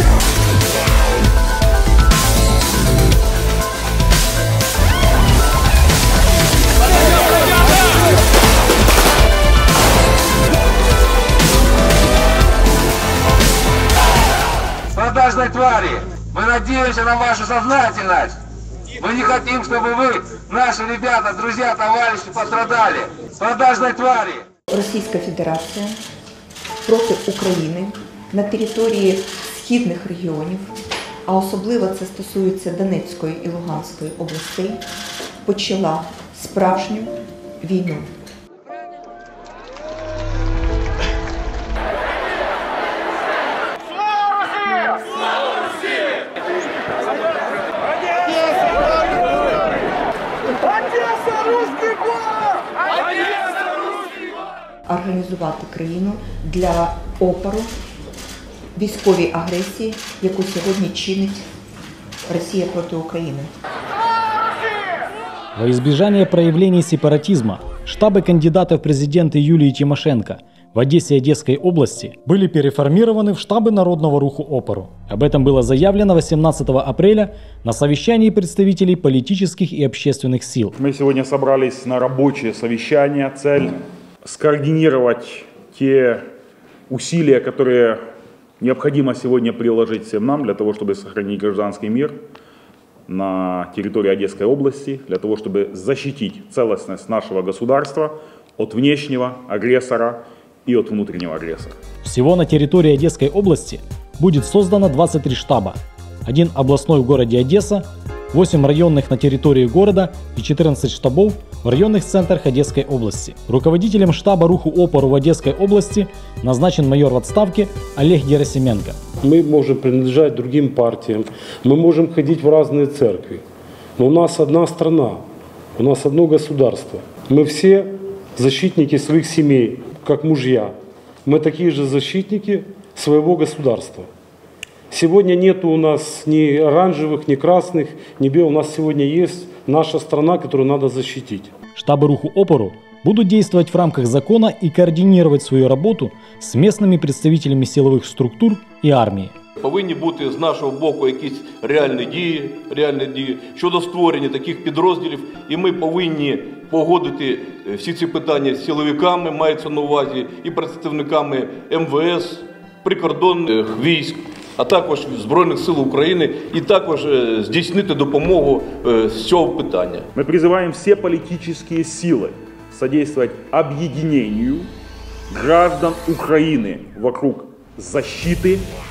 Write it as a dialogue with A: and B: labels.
A: страшной твари. Мы надеемся на вашу сознательность. Мы не хотим, чтобы вы, наши ребята, друзья, товарищи, пострадали. Продажной твари.
B: Російська Федерація проти України на території східних регіонів, а особливо це стосується Донецької і Луганської областей, почала справжню війну. організувати країну для опору військовій агресії, яку сьогодні чинить Россия проти України.
C: Во избежание проявлений сепаратизма штабы кандидатов в президенты Юлии Тимошенко в Одессе и Одесской области были переформированы в штабы Народного руху Опору. Об этом было заявлено 18 апреля на совещании представителей политических и общественных сил.
D: Мы сегодня собрались на рабочее совещание. Цель скоординировать те усилия, которые необходимо сегодня приложить всем нам для того, чтобы сохранить гражданский мир на территории Одесской области, для того, чтобы защитить целостность нашего государства от внешнего агрессора и от внутреннего агрессора.
C: Всего на территории Одесской области будет создано 23 штаба. Один областной в городе Одесса, 8 районных на территории города и 14 штабов в районных центрах Одесской области. Руководителем штаба Руху Опору в Одесской области назначен майор в отставке Олег Герасименко.
E: Мы можем принадлежать другим партиям, мы можем ходить в разные церкви. Но у нас одна страна, у нас одно государство. Мы все защитники своих семей, как мужья. Мы такие же защитники своего государства. Сегодня нет у нас ни оранжевых, ни красных, ни белых. У нас сегодня есть наша страна, которую надо защитить.
C: Штабы руху опору будут действовать в рамках закона и координировать свою работу с местными представителями силовых структур и армии.
F: Повинні бути з нашого боку якісь реальні дії, реальні дії щодо створення таких підрозділів, і ми повинні погодити е, всі ці питання з силовиками, мається на увазі, і представниками МВС, прикордонних військ а також Збройних сил України і також е, здійснити допомогу е, з цього питання.
D: Ми призиваємо всі політичні сили содействовать об'єднанню граждан України вокруг защиты,